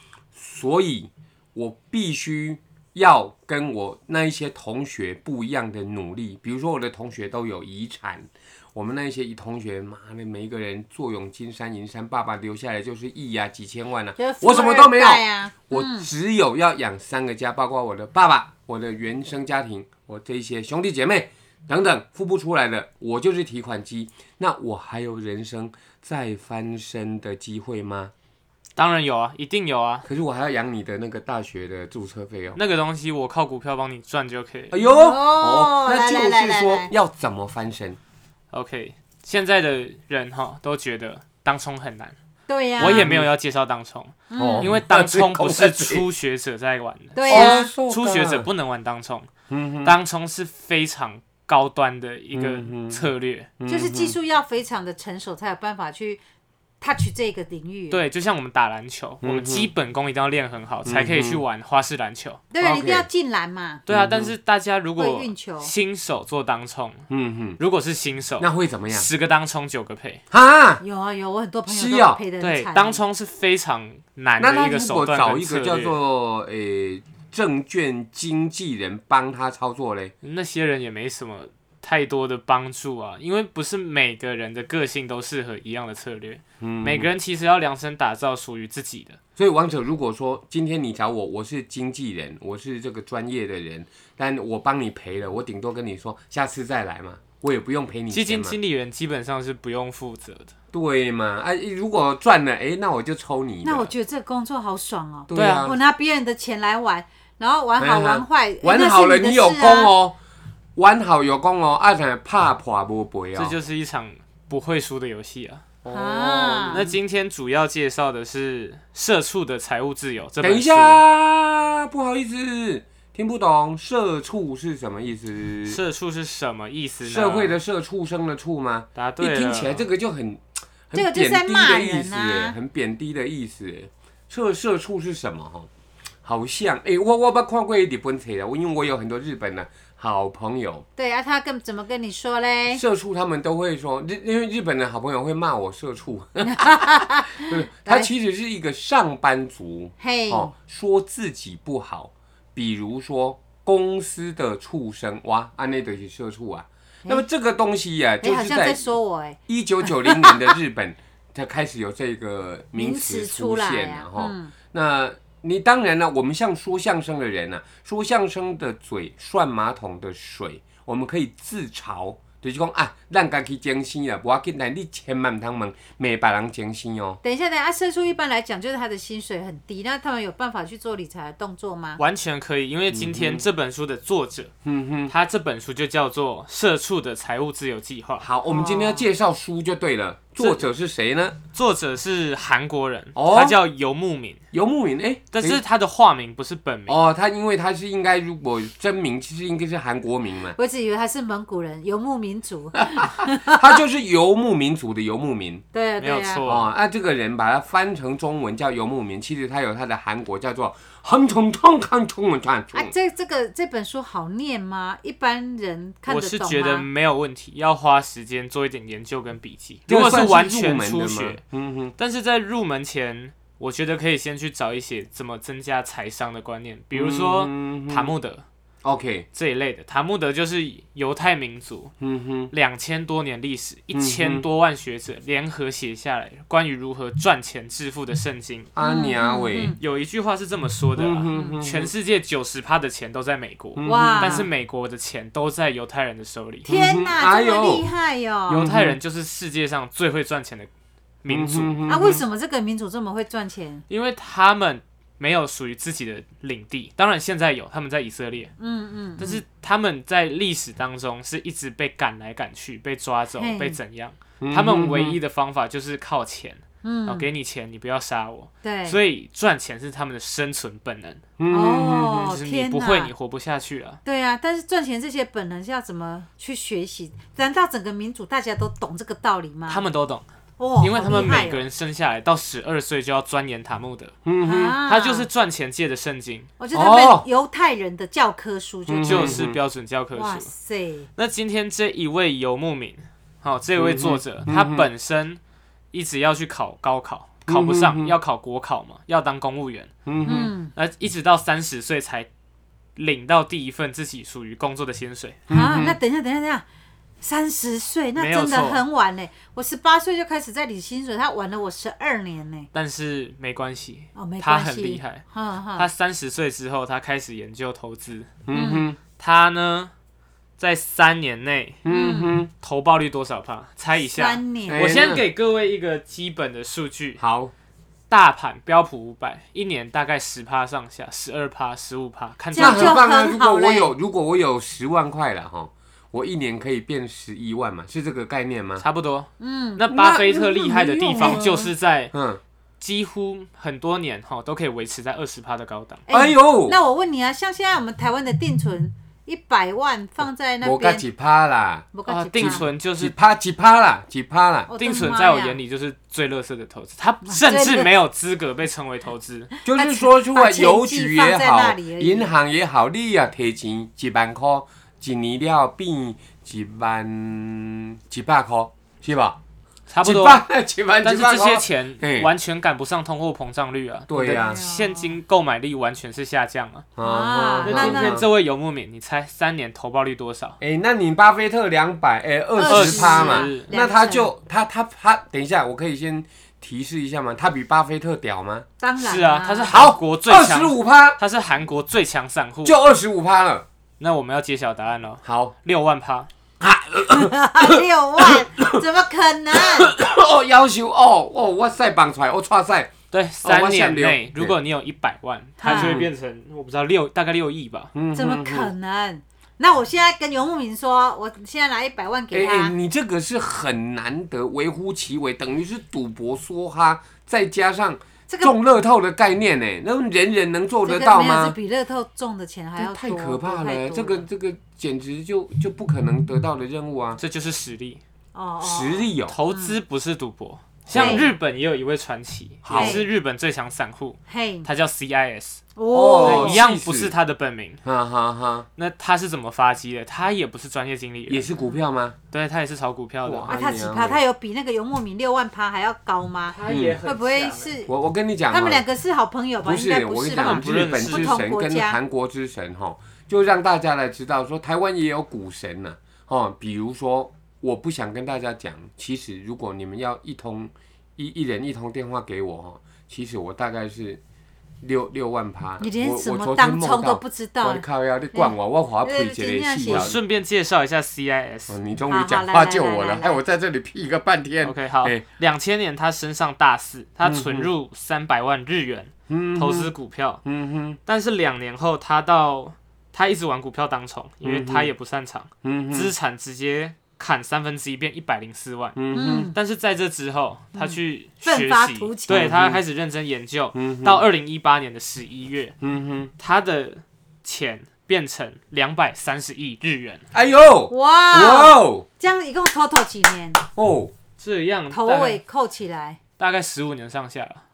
所以我必须。要跟我那一些同学不一样的努力，比如说我的同学都有遗产，我们那一些同学，妈的，每一个人坐拥金山银山，爸爸留下来就是亿呀、几千万啊就是，富我什么都没有二，代啊，我只有要养三个家，包括我的爸爸、我的原生家庭、我这一些兄弟姐妹等等，付不出来的，我就是提款机。那我还有人生再翻身的机会吗？当然有啊，一定有啊，可是我还要养你的那个大学的注册费哦。那个东西我靠股票帮你赚就可以了哎。呦，哦，那来就来来是来说来要怎么翻身？ OK，现在的人哈都觉得当冲很难，对呀、我也没有要介绍当冲。啊哦因为当冲不是初学者在玩的，嗯对哦呀、初学啊者不能玩当冲，嗯当冲是非常高端的一个策略。就是嗯技术要非常的成熟才有办法去 touch 这个领域。对，就像我们打篮球，嗯我们基本功一定要练很好，才可以去玩花式篮嗯球。对啊， OK 你一定要进篮嘛。对啊，但是大家如果会运球新手做当冲，嗯哼，如果是新手，那会怎么样？十个当冲九个赔。哈，有啊有，我很多朋是友啊都赔的很对惨。，当冲是非常难那他的一个如手果段找跟一策个叫略。做诶、证券经纪人帮他操作嘞，那些人也没什么太多的帮助啊，因为不是每个人的个性都适合一样的策略，嗯每个人其实要量身打造属于自己的。所以王者，如果说今天你找我，我是经纪人，我是这个专业的人，但我帮你赔了，我顶多跟你说下次再来嘛，我也不用赔你基钱金嘛，经理人基本上是不用负责的，对嘛？哎、如果赚了，哎、那我就抽你的。那我觉得这个工作好爽哦，对啊我，拿别人的钱来玩，然后玩好哎呀玩坏，哎玩好了那是你你有的事功啊。哦，玩好有功哦，啊，才怕破不赔这哦。就是一场不会输的游戏啊。啊那今天主要介绍的是《社畜的财务自由》这本等一书。下，不好意思，听不懂“社畜”是什么意思？社畜是什么意思呢？社会的社，畜生的畜吗？答对啊一了。听起来这个就很这个很就是贬在低骂的意人思啊耶，很贬低的意思耶。社社畜是什么？哈，好像哎、我我捌看过日本册的，我啊因为我有很多日本的好朋友，对啊，他跟怎么跟你说嘞？社畜他们都会说，日因为日本的好朋友会骂我社畜， 对他其实是一个上班族。嘿，哦，说自己不好，比如说公司的畜生，哇，安内德是社畜啊。那么这个东西呀、你就哎好是像在在说我哎，一九九零年的日本，它开始有这个名名词词出出来现啊了哈。嗯那你当然了、我们像说相声的人呢、说相声的嘴涮马桶的水，我们可以自嘲，就是讲啊，咱家己精心啊，不要紧，但你千万不通问，没别人精心哦。等一下，等一下，社畜一般来讲就是他的薪水很低，那他们有办法去做理财的动作吗？，完全可以，因为今嗯天这本书的作者，他这本书就叫做《社畜的财务自由计划》，好，我们今天要介绍书就对了，作者是谁呢？作者是韩国人，哦他叫游牧敏，游牧民，哎、但等是于他的化名不是本名，哦，他因为他是应该如果真名，其实应该是韩国名嘛我一直以为他是蒙古人，游牧民 族。他就是游牧民族的游牧民对啊，没有对啊。错。哦。那、这个人把它翻成中文叫游牧民，其实他有他的韩国叫做横冲冲横冲冲啊，这这个这本书好念吗？一般人看我得是懂觉得吗？没有问题，要花时间做一点研究跟笔记。这如个果算是是完入全门的初吗学，嗯哼，但是在入门前，我觉得可以先去找一些怎么增加财商的观念，比如说嗯塔木德 OK，这一类的。塔木德就是犹太民族嗯哼，两千多年历史，一嗯千哼多万学者联合写下来关于如何赚钱致富的圣经。阿尼阿伟，嗯有一句话是这么说的嗯啦：哼嗯哼，全世界九十趴的钱都在美国，哇，嗯但是嗯美国的钱都在犹太人的手里。天哪，哎这么呦厉害哦哟、犹太人就是世界上最会赚钱的民族，嗯哼啊，为什么这个民主这么会赚钱？因为他们没有属于自己的领地。当然现在有，他们在以色列，嗯嗯，但是他们在历史当中是一直被赶来赶去、被抓走嘿、被怎样。嗯哼他们唯一的方法就是靠钱，嗯哎我给你钱，你不要杀我。对，所以赚钱是他们的生存本能，嗯哼哦就是你天不会，哪你活不下去了。对啊，但是赚钱这些本能是要怎么去学习？难道整个民主大家都懂这个道理吗？他们都懂，啊哦，因为他们每个人，人生下来到十二岁就要钻研塔木德，嗯哼啊、他就是，赚钱界的圣经，我觉得他们哦犹太人的教科书就、就嗯是标准教科哇书。塞，那今天这一位游牧民，好、这位作者、嗯哼他本身一直要去考高考，考嗯不哼上，哼要考国考嘛，要当公务员，嗯哼，嗯那一直到三十岁才领到第一份自己属于工作的薪水。啊，那等一下，等一下，等一下。三十岁那嗯没有真的错很晚呢，我十八岁就开始在领薪水，他晚了我十二年呢。但是没关系，哦，没他关系，啊很厉害。哼哼他三十岁之后，他开始研究投资。嗯哼，他呢，在三年内嗯哼，投报率多少趴？猜一下。三年，哎我先那给各位一个基本的数据，好，大盘标普五百一年大概十趴上下，十二趴、十五趴，看这样那到很棒啊！就如很好果我嘞有，如果我有十万块了哈，我一年可以变十一万嘛，是这个概念吗？差不多。嗯，那巴菲特厉害的地那那方没就是在嗯，几乎很多年哈都可以维持在二十趴的高档。哎呦，那我问你啊，像现在我们台湾的定存一百万放在嗯那我干边，几趴啦，我啊，哦定，存就几是趴几趴啦，几趴啦，哦我的定存，妈在我呀眼，里就是最垃圾的投资，它甚至没有资格被称为投资。就是说，如果邮局也把钱寄放在那好，里而已银行也好，你也提钱一万块，一年了变一万一百块，是吧？差不多一。万 一万但一是百这些块。钱哦嘿完全赶不上通货膨胀率啊！对呀你的现金购买力完全是下降啊。啊那那今那天这位游牧民，你猜三年投报率多少？哎、那你巴菲特两百哎二十20趴嘛， 20那他就他他他，等一下，我可以先提示一下吗？他比巴菲特屌吗？当然是啊，他是好韩国最二十强，五趴，他是韩国最强散户。就二十五趴了。那我们要揭晓答案喽，好， 六万趴。 六万，怎么可能？哦，要求哦哦，哇塞，绑出来，哦，哇塞，对，三年我想内留，如果你有一百万，它就会变成我不知道六大概六亿吧。嗯怎么可能？那我现在跟游牧民说，我现在拿一百万哎、给哎他，你这个是很难得，微乎其微，等于是赌博梭哈，再加上这个中乐透的概念呢，那人人能做这得个到没有，这吗？比乐透中的钱还要这多，太可怕多太了，多这个这个简直就就不可能得到的任务啊！这就是实力，哦哦实力有、投资不是赌博。像对日本也有一位传奇，嗯好也是日本最强散户，嘿他叫 CIS，哦哦一样气死不是他的本名。哈啊哈哈，那他是怎么发迹的？他也不是专业经理也人，是股票吗？对他也是炒股票的哇。啊，他几哎趴？他有比那个游牧民六万趴还要高吗？他也欸会不会嗯是我我跟你讲哦，他们两个是好朋友吧？不应是该，我跟你吧？讲，们不认日本识之不同神国跟家韩国之神哈，就让大家来知道说，台湾也有股神呐、哦，比如说，我不想跟大家讲，其实如果你们要一通一一人一通电话给我哈，其实我大概是六六万趴，你连我什我么昨天当梦冲都到不知道我，靠呀！你管我，我华配一个戏我啊！顺便介绍一下 CIS 哦。你终好于好讲来话来救来我来了，来害我在这里屁个半天。 OK，好哎，两千年他升上大四，他存入三百万日元嗯投资股票，嗯哼，但是两年后他到他一直玩股票当冲，因为他也不擅长，嗯哼，资产直接砍三分之一，变一百零四万。嗯哼，嗯，但是在这之后，他去奋学发图习，强对他开始认真研究，到二零一八年的十一月，嗯哼，他的钱变成两百三十亿日元，哎呦，哇，哇哦，这样一共 total 几年？哦。这样头大概尾扣起来，大概十五年上下了，